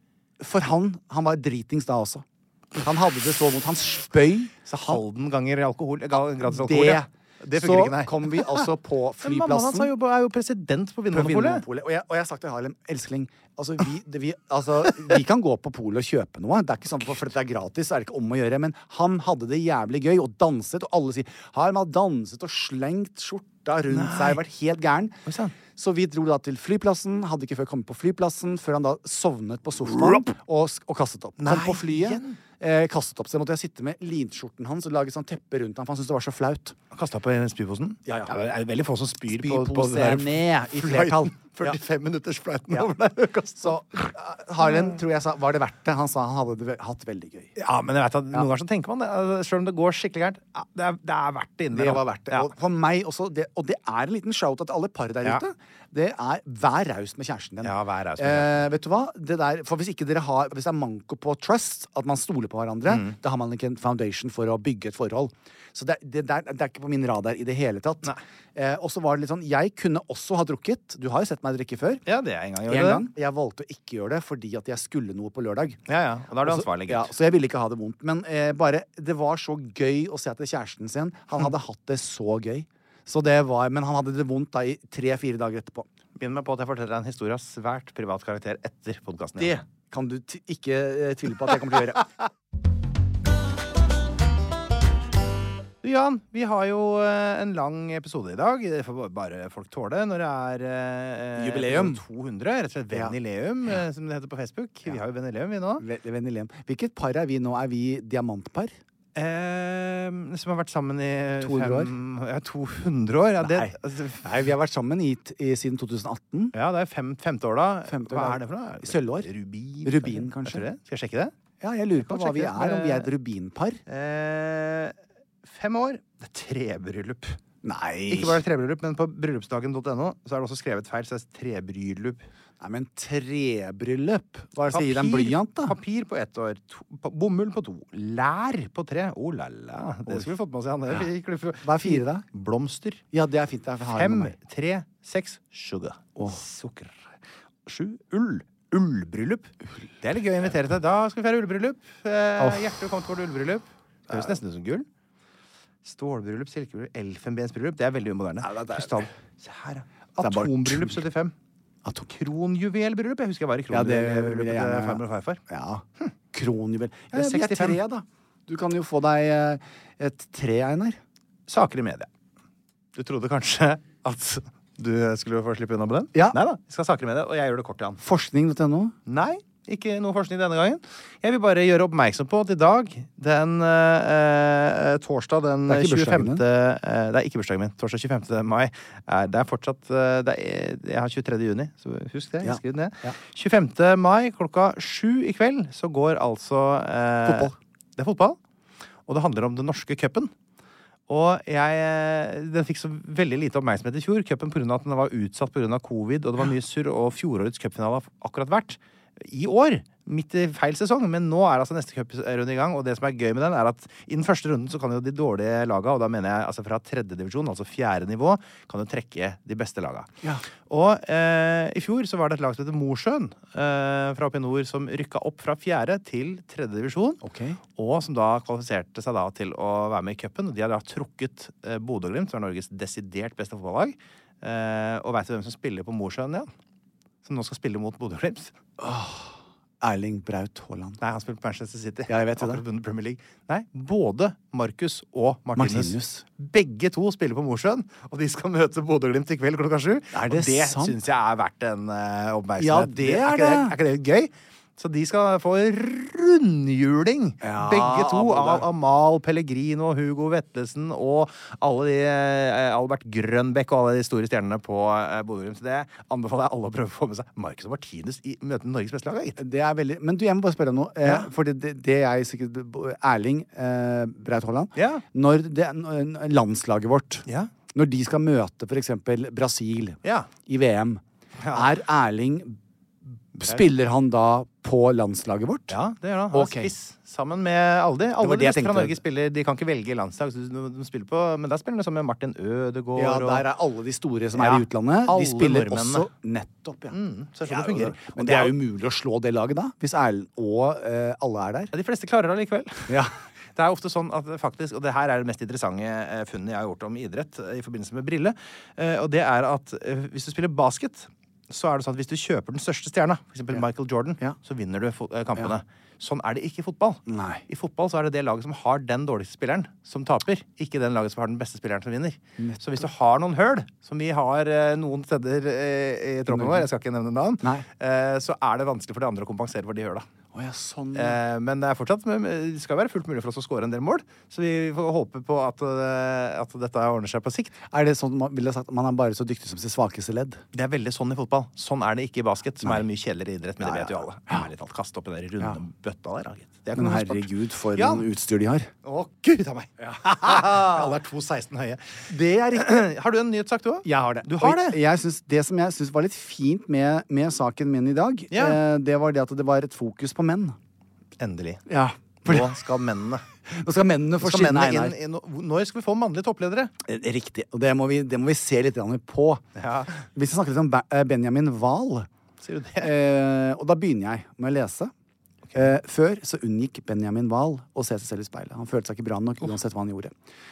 for han, han var dritings da også. Han hadde det så vondt. Han spøy. Så Halden ganger alkohol, ga- gratis alkohol, Det, ja. Det så funker ikke, nei. kom vi altså på Men mammaen hans flyplassen. har jo- er jo president på på Vinmonopolet. Vinmonopolet. Og jeg og jeg har sagt til Harlem, elskling, altså vi, det, vi, altså, vi kan gå på polet og kjøpe noe. Det er ikke sånn, for- for det er gratis, så er det ikke om å gjøre. Men han hadde det jævlig gøy og danset, og alle sier Harlem har danset og slengt skjorta rundt seg, vært helt gæren. Oi, sann. Så vi dro da til flyplassen, hadde ikke før kommet på flyplassen, før han da sovnet på sofaen og, s- og kastet opp. Nei, Kom på flyet, igjen? eh, kastet opp. Så måtte jeg sitte med linskjorten hans og lage sånn teppe rundt ham, for han syntes det var så flaut. Kasta på spyposen? Ja, ja. Det er jo veldig få som spyr på, på Spypose det der ned i flighten. flertall. Ja. 45 minutters flighten Ja. over der. Kastet Så eh, Harlem tror jeg sa Var det verdt det? Han sa han hadde det ve- hatt veldig gøy. Ja, men jeg vet at noen ganger så tenker man det. Altså, Selv om det går skikkelig gærent. Ja, det, er- det er verdt det Det innimellom. var verdt det. Ja. Og for meg også, det, og det er en liten shout-out til alle par der Ja. ute. Det er vær raus med kjæresten din. Ja, vær raus med eh, vet du hva? Det der, for hvis ikke dere har Hvis det er manko på trust, at man stoler på hverandre, Mm. da har man ikke en foundation for å bygge et forhold. Så det, det, der, det er ikke på min radar i det hele tatt. Eh, og så var det litt sånn Jeg kunne også ha drukket. Du har jo sett meg drikke før. Ja, det er en gang. gjorde En det. gang. Jeg valgte å ikke gjøre det fordi at jeg skulle noe på lørdag. Ja, ja. Og da er du Og så- ansvarlig, Ja, gutt. så jeg ville ikke ha det vondt. Men eh, bare, det var så gøy å se at det er kjæresten sin Han Mm. hadde hatt det så gøy. Så det var, men han hadde det vondt da i tre-fire dager etterpå. Begynn med på at jeg forteller deg en historie av svært privat karakter etter podkasten. Det kan du t ikke eh, tvile på at jeg kommer til å gjøre. Du, Jan, vi har jo eh, en lang episode i dag. Det får bare folk tåle når det er eh, Jubileum. episode 200. Rett og slett Ja. Venileum, eh, som det heter på Facebook. Vi har jo Venileum, vi nå. Ve- Vennlig lem. Hvilket par er vi nå? Er vi diamantpar? Eh, som har vært sammen i 200 år? fem- Ja, 200 år. Ja, det, Nei. altså, f- Nei, vi har vært sammen hit i, siden 2018. ja, det er fem, femte år, da. Femte Hva år. er det for noe? Sølvår. Rubin. Rubin, Jeg tror kanskje. det. Skal jeg sjekke det? Ja, jeg lurer på Kan hva vi sjekke det, er. Om vi er et rubinpar? Eh, fem år. Det er trebryllup. Nei. Ikke bare trebryllup, men på bryllupsdagen.no så er det også skrevet feil. Så det er trebryllup. Nei, men trebryllup? Hva er det som gir deg en Papir- blyant, da? Papir på ett år. To, pa- bomull på to. Lær på tre. Oh la la. Det skulle vi fått med oss, Jan. Det fikk du få- Hva er fire, da? Blomster. Ja, det er fint. Jeg har en Fem, med meg. tre, seks, sugar. Sukker. Sju, ull. Ullbryllup. Det er litt gøy å invitere til. Da skal vi feire ullbryllup. Eh, Hjertelig velkommen til vårt ullbryllup. Det høres nesten ut som gull. Stålbryllup, silkebryllup, elfenbensbryllup. Det er veldig umoderne. Krystall. Se her, ja. Det er bare Atombryllup tull. 75. Kronjuvelbryllup. Jeg husker jeg var i Ja, det kronjuvelbryllupet vil jeg til gjerne- farmor og farfar. Ja. Hm. Kronjuvel. Ja, Det er vi er 65. tre, da. Du kan jo få deg eh, et tre, Einar. Saker i media. Du trodde kanskje at du skulle få slippe unna med den? Ja. Nei da. Vi skal ha saker i media, og jeg gjør det kort, Jan. Forskning.no. Nei, ikke noe forskning denne gangen. Jeg vil bare gjøre oppmerksom på at i dag, den eh, eh, torsdag den Det er ikke 25. bursdagen din. eh, det er ikke bursdagen min. Torsdag 25. mai. Er, det er fortsatt eh, det er, Jeg har 23. juni, så husk det. Ja. Skriv det ned. Ja. 25. mai klokka sju i kveld så går altså eh, Fotball. Det er fotball. Og det handler om den norske cupen. Og jeg, eh, den fikk så veldig lite oppmerksomhet i fjor, cupen pga. at den var utsatt pga. covid, og det var mye surr, og fjorårets cupfinale har akkurat vært i år. Midt i feil sesong, men nå er altså neste cuprunde i gang. Og det som er gøy med den, er at i den første runden så kan jo de dårlige laga, og da mener jeg altså fra tredjedivisjon, altså fjerde nivå, kan jo trekke de beste laga. Ja. Og eh, i fjor så var det et lag som heter Mosjøen eh, fra oppe i nord, som rykka opp fra fjerde til tredjedivisjon. Ok. Og som da kvalifiserte seg da til å være med i cupen. De har da trukket eh, Bodø-Glimt, som er Norges desidert beste fotballag. Eh, og veit du hvem som spiller på Mosjøen igjen? Som nå skal spille mot Bodø-Glimt? Erling Braut Haaland. Nei, han spiller på Manchester City. Ja, jeg vet det. Akkurat vunnet Premier League. Nei, både Markus og Martinus. Martinus. Begge to spiller på Mosjøen, og de skal møte Bodø-Glimt i kveld klokka sju. Er og det det sant? syns jeg er verdt en eh, oppmerksomhet. Ja, det er ikke det. Er ikke det litt gøy? Så de skal få rundhjuling, Ja, begge to, av Bodø. av Amal Pellegrino, Hugo Vetlesen og alle de, eh, Albert Grønbekk og alle de store stjernene på eh, Bodø-Glimt. Så det anbefaler jeg alle å prøve å få med seg. Markus og Martinus i møte med Norges beste lag, da, gitt. Det er veldig Men du, jeg må bare spørre deg noe. Eh, Ja. For det, det, det er sikkert Erling eh, Braut Haaland. Ja. Når det, når landslaget vårt Ja. Når de skal møte for eksempel Brasil Ja. i VM, er Erling Spiller han da på landslaget vårt? Ja, det gjør han. Han er Ok. spiss sammen med alle de. Alle var de det jeg beste fra tenkte. Norge spiller, de kan ikke velge landslag, så de, de spiller på, men der spiller de sammen med Martin Ødegaard Ja, og der er alle de store som Ja, er i utlandet. alle De spiller nordmennene. Mm, også nettopp, ja. så jeg tror Ja, det fungerer. og- Og Men det er det jo er- umulig å slå det laget da, hvis Erlend og eh, alle er der. Ja, De fleste klarer det allikevel. Ja. Det er ofte sånn at det faktisk, og det her er det mest interessante eh, funnet jeg har gjort om idrett eh, i forbindelse med brille, eh, og det er at eh, hvis du spiller basket, så er det sånn at hvis du kjøper den største stjerna, f.eks. eksempel Michael Jordan, Ja. så vinner du fo- eh, kampene. Sånn er det ikke i fotball. Nei. I fotball så er det det laget som har den dårligste spilleren, som taper. Ikke den laget som har den beste spilleren, som vinner. Så hvis du har noen høl, som vi har eh, noen steder eh, i troppen vår, jeg skal ikke nevne navn, Nei. eh, så er det vanskelig for de andre å kompensere for de høla. Å ja, sånn. Eh, men det er fortsatt men det skal være fullt mulig for oss å score en del mål. Så vi får håpe på at, eh, at dette ordner seg på sikt. Er det sånn man ville sagt man er bare så dyktig som sitt svakeste ledd? Det er veldig sånn i fotball. Sånn er det ikke i basket, som er en mye kjedeligere idrett. Men det vet jo alle. Ærlig talt, Kaste opp i den der runde bøtta der. da, gitt. Det er ikke Men noe sport. herregud, for Ja. noen utstyr de har. Å, gud a meg! alle er 2,16 høye. Det er riktig. Har du en nyhetssak, du òg? Jeg har det. Du har Og det? Jeg synes, det som jeg syns var litt fint med, med saken min i dag, Ja. eh, det var det at det var et fokus på menn. Endelig. Ja. Nå skal mennene Nå skal mennene Nå få skal skinne, mennene Einar. inn, inn, og- Når skal vi få mannlige toppledere? Eh, Riktig. Og det må vi, det må vi se litt grann på. Ja. Vi skal snakke litt om Ba- eh, Benjamin Wahl. Sier du det? Eh, og da begynner jeg med å lese. Eh, før så unngikk Benjamin Wahl å se seg selv i speilet. Han følte seg ikke bra nok uansett hva han gjorde.